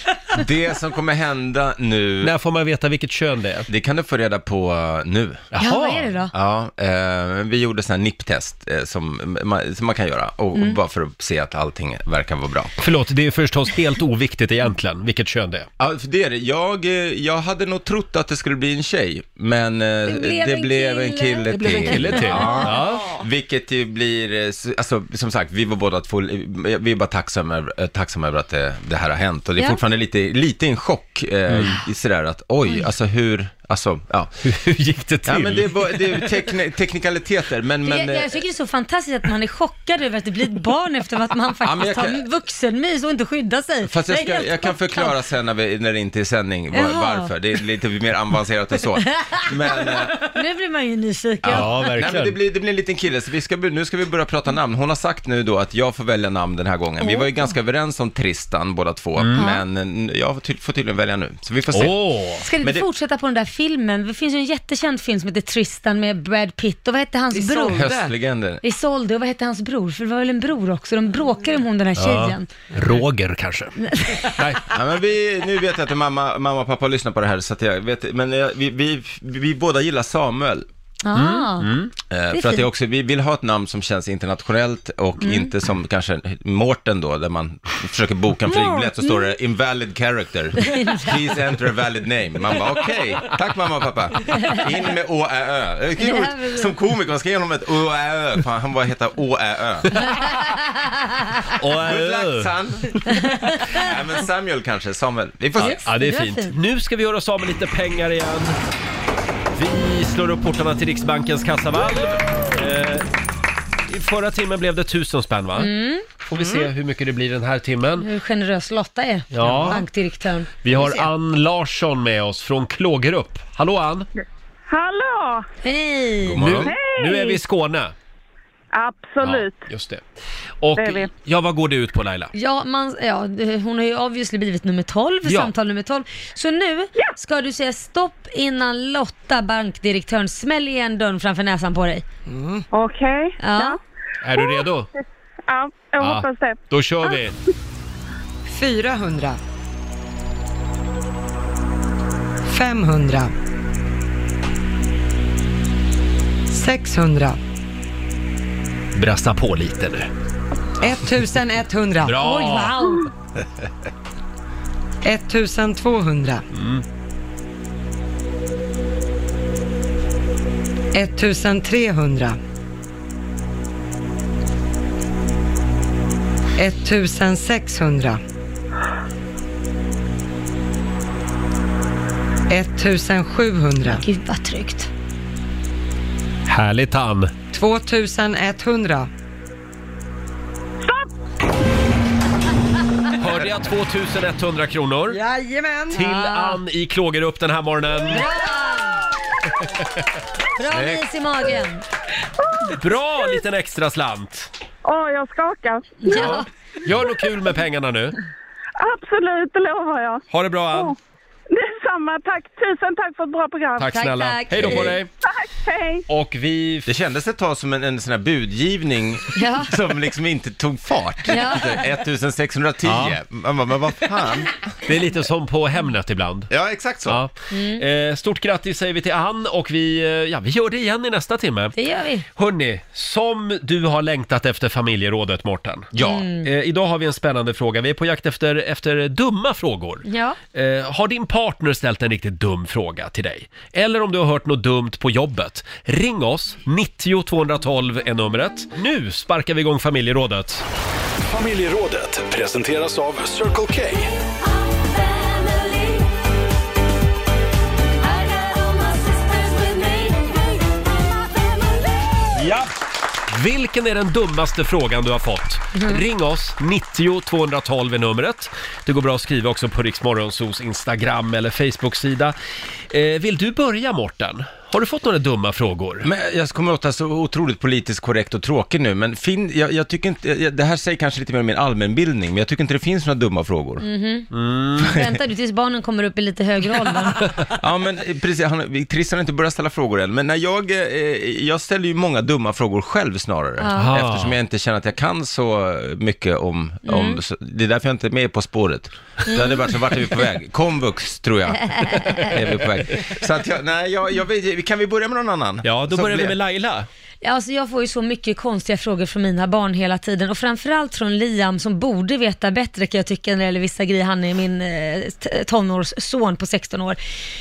Det som kommer hända nu, När får man veta vilket kön det är? det kan du få reda på eh, nu. Ja, vad är det då? Ja, eh, vi gjorde sådana här nipptest eh, som, man, som man kan göra, och, bara för att se att allting verkar vara bra. Förlåt, det är förstås helt oviktigt egentligen vilket kön det är. Ja, för det är det. Jag, eh, jag hade nog trott att det skulle bli en tjej, men eh, det blev blev, en en kille. kille Det blev en kille till. Ja. Vilket ju blir, eh, s- alltså som sagt, vi var båda två, eh, vi är bara tacksamma, över- eh, tacksamma över att det, det här har hänt. Och det är Ja. fortfarande lite, lite en chock, eh, i sådär att oj, alltså hur, alltså, ja. Hur gick det till? Ja men det, var, det är tekni- teknikaliteter, men... men jag, eh, jag tycker det är så fantastiskt att man är chockad över att det blir ett barn efter att man Ja, men faktiskt jag tar kan- vuxenmys och inte skyddar sig. Fast jag, är ska, helt jag kan chockad. förklara sen när, vi, när det inte är sändning var, Jaha. varför. Det är lite mer avancerat än så. Men, eh, Nu blir man ju nyfiken. Ja, nej, men verkligen. det, blir, det blir en liten kille, så vi ska, nu ska vi börja prata namn. Hon har sagt nu då att jag får välja namn den här gången. Vi var ju ganska överens om Tristan båda två, men eh, jag får, ty- får tydligen välja nu. Så vi får se. Mm. Åh! Ska du Men inte det- fortsätta på den där filmen? Det finns ju en jättekänd film som heter Tristan med Brad Pitt och vad hette hans Isolde. bror? Höstlegender. Isolde och vad hette hans bror? För det var väl en bror också? De bråkar om hon den här tjejen. Roger kanske? Nej. Ja, men vi, nu vet jag att mamma, mamma och pappa lyssnar på det här, så att jag vet, men eh, vi, vi, vi båda gillar Samuel. Ah. Eh, är för att det fint. Mm. är också, vi vill ha ett namn som känns internationellt och inte som kanske Mårten då, där man försöker boka en flygbiljett så står det mm. invalid character. Please enter a valid name. Man bara okej, tack mamma och pappa. In med å ä ö. Det är kul. Ja, men- Som komiker, man ska ge honom ett å ä ö. Fan, han bara heter å ä ö. Och, Good luck son. Nej men Samuel kanske, Samuel. Vi får se. Ja, det är Det var fint. fint. Nu ska vi göra oss av med lite pengar igen. Vi slår upp portarna till Riksbankens kassavalv. Eh, I förra timmen blev det tusen spänn, va? Mm. Får vi se hur mycket det blir den här timmen. Hur generös Lotta är, Ja. bankdirektören. Vi har Ann Larsson med oss från Klågerup. Hallå Ann! Hallå! Hej! God morgon. Nu, nu är vi i Skåne. Absolut. Ja, just det. Och Det är vi. ja, vad går det ut på Laila? Ja, man, ja, det- hon har ju obviously blivit nummer 12, Ja. samtal nummer 12. Så nu ska du säga stopp innan Lotta, bankdirektören, smäller igen dörren framför näsan på dig. Okej. Ja. Ja. Är du redo? ja, jag Ja. hoppas det. Då kör vi! 400. 500. 600. Brassa på lite nu. 1100. Bra! Oj, wow! 1200. 1300. 1600. 1700, Gud vad tryggt. Härlig Tam. 2100, Hörde jag 2100 kronor? Jajamän! Till Ann i Klågerup den här morgonen. Bra med is i magen. Bra liten extra slant. Åh, jag skakar. Ja. Gör något kul med pengarna nu. Absolut, det lovar jag. Ha det bra Ann. Detsamma, tack. Tusen tack för ett bra program. Tack Tack, snälla. tack. Hej då på Hej. dig. Tack, hej. Och vi... Det kändes ett tag som en, en sån här budgivning Ja. som liksom inte tog fart. Ja. 1610. Ja. Man bara, men vad fan? Det är lite som på Hemnet ibland. Ja, exakt så. Ja. Eh, stort grattis säger vi till Ann och vi, eh, ja, vi gör det igen i nästa timme. Det gör vi. Hörni, som du har längtat efter familjerådet Morten. Ja. Eh, idag har vi en spännande fråga. Vi är på jakt efter, efter dumma frågor. Ja. Eh, har din partner ställt en riktigt dum fråga till dig? Eller om du har hört något dumt på jobbet? Ring oss, 90 212 är numret. Nu sparkar vi igång familjerådet. Familjerådet presenteras av Circle K. Ja. Vilken är den dummaste frågan du har fått? Mhm. Ring oss, 90 212 är numret. Det går bra att skriva också på Riksmorgonsos Instagram eller Facebook-sida. Eh, vill du börja Morten? Har du fått några dumma frågor? Men jag kommer låta så otroligt politiskt korrekt och tråkig nu, men fin, jag, jag tycker inte, jag, det här säger kanske lite mer om min allmänbildning, men jag tycker inte det finns några dumma frågor. Väntar du tills barnen kommer upp i lite högre ålder? Ja, men eh, precis, han, Christian har inte börjat ställa frågor än, men när jag, eh, jag ställer ju många dumma frågor själv snarare, Ah. eftersom jag inte känner att jag kan så mycket om, om så, det är därför jag inte är med På spåret. Det hade varit så, vart är vi på väg? Komvux, tror jag, är vi på väg. Så att jag, nej, jag, jag vet, kan vi börja med någon annan? Ja, då Som börjar vi blev- med Laila. Ja, Alltså jag får ju så mycket konstiga frågor från mina barn hela tiden och framförallt från Liam som borde veta bättre kan jag tycka när det gäller vissa grejer. Han är min eh, t- tonårsson på 16 år.